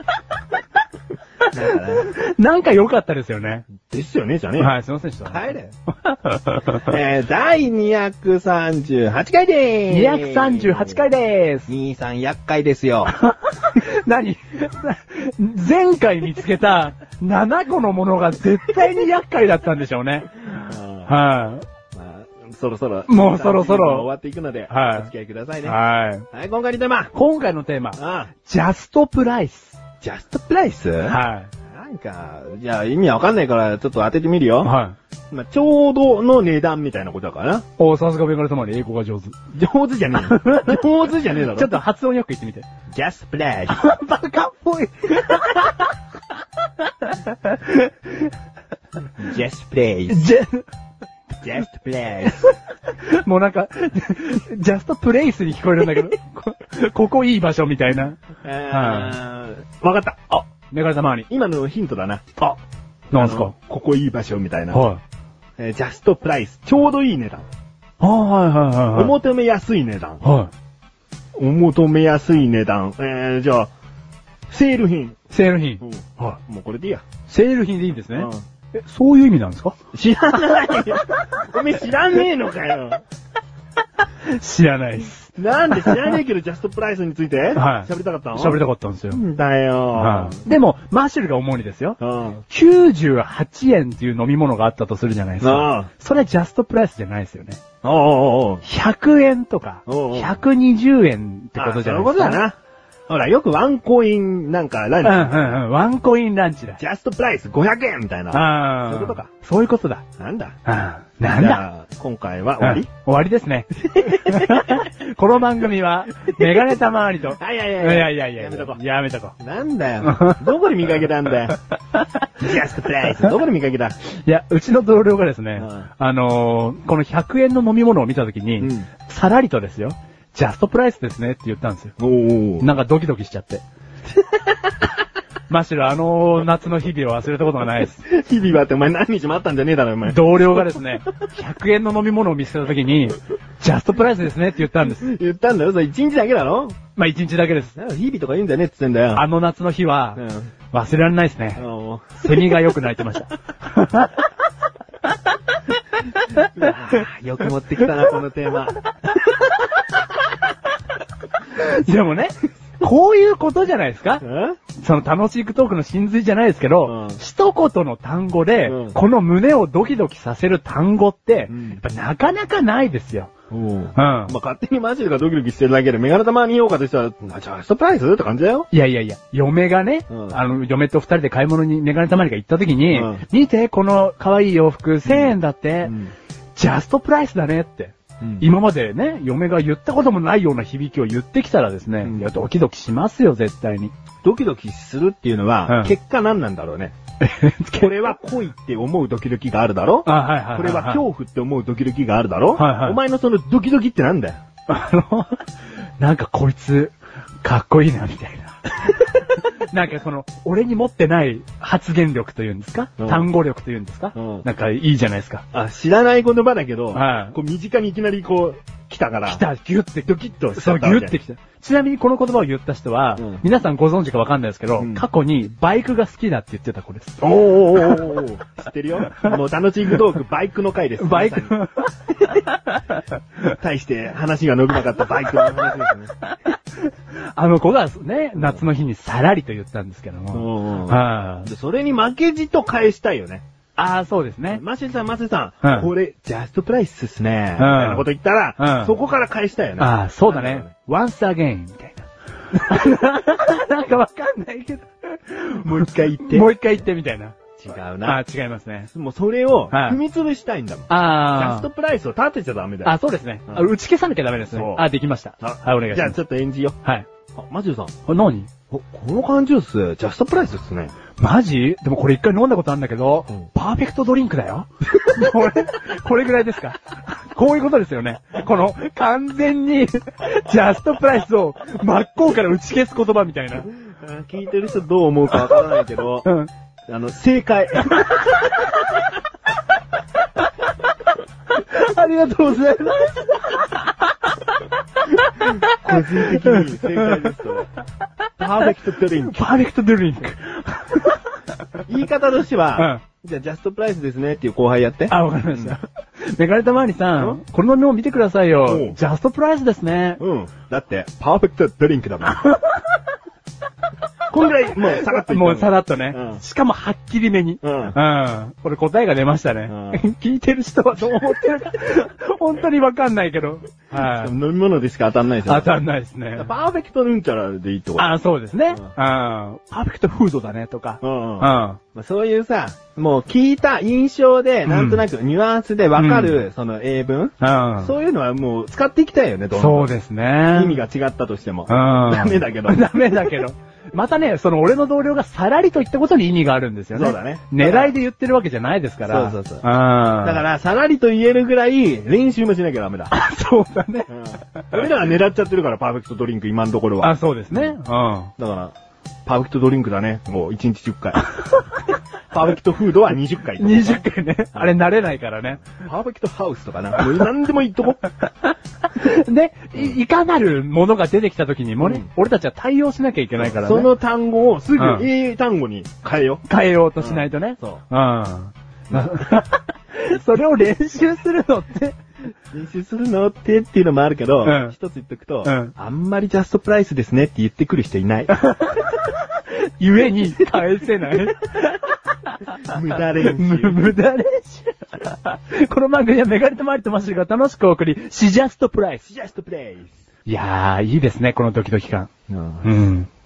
らねなんか良かったですよね。ですよね、じゃねえよ。はい、すいませんでした。帰 れ。えー、第238回でーす。 238回でーす。兄さん厄介です よ。 何 前回見つけた7個のものが絶対に厄介だったんでしょう ね。はい、まあ、そろそろ。もうそろそろ終わっていくので、はいお付き合いくださいね。ははい、い、今回のテーマ。今回のテーマ、ああ、ジャストプライス。ジャストプライスい。はなんか、じゃあ意味わかんないから、ちょっと当ててみるよ。い。はい。まあ、ちょうどの値段みたいなことだからな。おさすがベガネ様に英語が上手。ち上手じゃね え。上手じゃねえだろ。ょっと、発音よく言ってみて。ジャストプライス。バカっぽい。ジャストプライス。ジェジャストプライ ス。もうなんか、ジャストプレイスに聞こえるんだけど、こここいい場所みたいな。あーわかった。あ、メガネ様に。今のヒントだな。あ、なんすあかのここいい場所みたいな。はい。えージャストプライス。ちょうどいい値段。あはいはいはいはい。お求めやすい値段。はお求めやすい値段。えー、じゃあ、セール品。い。セール品。はもうこれでいいや。セール品でいいんですね。うんえ、そういう意味なんですか知らないよ。 おめえ知らねえのかよ。知らないです。なんで知らねえけど、ジャストプライスについてはい喋りたかったの喋りたかっかったんですよた。んだよ、はい。でも、マーシュルが主にですよ。うん。 98円っていう飲み物があったとするじゃないですああか。それはジャストプライスじゃないですよね。おうおうおう。 100円とか、おうおう120円ってことじゃなあそういいですか。うことだな。ほら、よくワンコインなんかランチ、うんうんうん。ワンコインランチだ。ジャストプライス500円みたいな。そあういうことか。そういうことだ。なんだああなんじだゃあ今回は終わりうん終わりで すね。この番組は、メガネたまわりと、はいはいいはいやいやいや、やめとこう。やめとこなんだよ。どこで見かけたんだよ。ジャストプライス。どこで見かけたう。いや、うちの同僚がですねうん、あのー、この100円の飲み物を見たときうにん、さらりとですよ、ジャストプライスですねって言ったんですよ。おお。なんかドキドキしちゃって。マシュル、あのー夏の日々を忘れたことがないです。日々はってお前何日もあったんじゃねえだろ、お前。同僚がですね、100円の飲み物を見せたときに、ジャストプライスですねって言ったんです。言ったんだろそれ一日だけだろまあ一日だけです。なんか日々とか言うんだよねって言ってんだよ。あの夏の日はうん。、忘れられないですあね。のセミがよく鳴いてました。よく持ってきたな、このテーマ。でもね、こういうことじゃないですかうんその楽しいトークの真髄じゃないですけど、うん一言の単語で、うんこの胸をドキドキさせる単語って、うんやっぱなかなかないですよ。うん。うん。まあ、勝手にマジでドキドキしてるだけで、メガネ玉に言おうかとしたら、なじゃあ、サプライズって感じだよ。いやいやいや、嫁がね、うんあの、嫁と二人で買い物にメガネたまりが行った時に、うん見て、この可愛い洋服、1000円だって、うんジャストプライスだねって。今までね、嫁が言ったこともないような響きを言ってきたらですね、うんいや、ドキドキしますよ、絶対に。 ドキドキするっていうのは、うん結果何なんだろうね。これは恋って思うドキドキがあるだろあ、はいはいこれは恐怖って思うドキドキがあるだろはいはいお前のそのドキドキってなんだよ。 あの、なんかこいつ、かっこいいな、みたい な。なんかその、俺に持ってない発言力というんですか、うん単語力というんですか、うんなんかいいじゃないですか。あ、知らない言葉だけど、はいこう身近にいきなりこう、来たから。来た、ギュって、ドキッとしちそゃう、っギたわけュってきた。ちなみにこの言葉を言った人は、うん皆さんご存知かわかんないですけど、うん過去にバイクが好きだって言ってた子です。おーおーおーおー知ってる よ。もう楽しいトーク、バイクの回です。バイクまさ、 に対して話が伸びなかったバイクの話ですね。あの子がね、夏の日にさらりと言ったんですけども。はあいそれに負けじと返したいよね。あー、そうですね。マシンさん、マシンさ、うんんこれ、ジャストプライスっすね。みたいなこと言ったうら、んそこから返したいよね。ああ、そうだなるね。once again みたい な。なんかわかんないけど。もう一回言って。もう一回言ってみたいな。違うあな。あ、違いますね。もうそれをはい踏み潰したいんだもん。ジャあストプライスを立てちゃダメだあ。あ、よ。そうですね。あうん打ち消さなきゃダメですそうね。あ、できました。はい、お願いしじゃまあす。ちょっと演じよはい。う。あ、マシンさん、あ何おこの缶ジュース、ジャストプライスっすね。マジでもこれ一回飲んだことあるんだけど、うんパーフェクトドリンクだよ。これ、これぐらいですかこういうことですよね。この、完全に、ジャストプライスを真っ向から打ち消す言葉みたいな。あ聞いてる人どう思うかわからないけど う、ん。あの、正解。 ありがとうございます。個人的に正解です と。パーフェクトドリンク。パーフェクトドリンク。言い方としては、じゃあジャストプライスですねっていう後輩やって。あ、わかりました。メガネたまわりさうんん、このメモ見てくださいおよう。ジャストプライスですね。うん。だって、パーフェクトドリンクだもん。こんぐらい、もう、さらっと言ったのもうさらっとね。うんしかもはっきりめに。うんうん。これ答えが出ましたね。う 聞いてる人はどう思ってるか、本当にわかんないけど。はい。飲み物でしか当たんないじゃん。当たんないですね。パーフェクトヌンチャラでいいってこと。あそうですね。ううんん。パーフェクトフードだね、とかう。んうんまん。あ、そういうさ、もう聞いた印象で、うんなんとなくニュアンスでわかる、その英文、うん。そういうのはもう使っていきたいよね、どんどんそうですね。意味が違ったとしても。うん。ダメだけど ダメだけど。またね、その俺の同僚がさらりと言ったことに意味があるんですよね。そうだね狙いで言ってるわけじゃないですから。そうそうそううん。だだか、ら、さらりと言えるぐらい、練習もしなきゃダメだ。 そうだね。 うん。俺らは狙っちゃってるから、パーフェクトドリンク、今のところはあ、。そうですね。うん。パだから、パーフェクトドリンクだね。もう1日10回。 パーフェクトフードは20回。 20回ね。あれ慣れないか らね。パーフェクトハウスとかな。もう何でも言っとこ。で、いいかなるものが出てきた時にもね、うん俺たちは対応しなきゃいけないからね。その単語をすぐうん英単語に変えよ変えようとしないとね。うんそううん。 それを練習するのって、う。練習するのってっていうのもあるけどうん一つ言っとくとうんあんまりジャストプライスですねって言ってくる人い ない。ゆえに返せない。無駄練習。 無駄練習。 この番組はメガネとマリとマッシュルが楽しくお送り、シジャストプライス。ジャストプレイス。いやー、いいですね、このドキドキ感。うん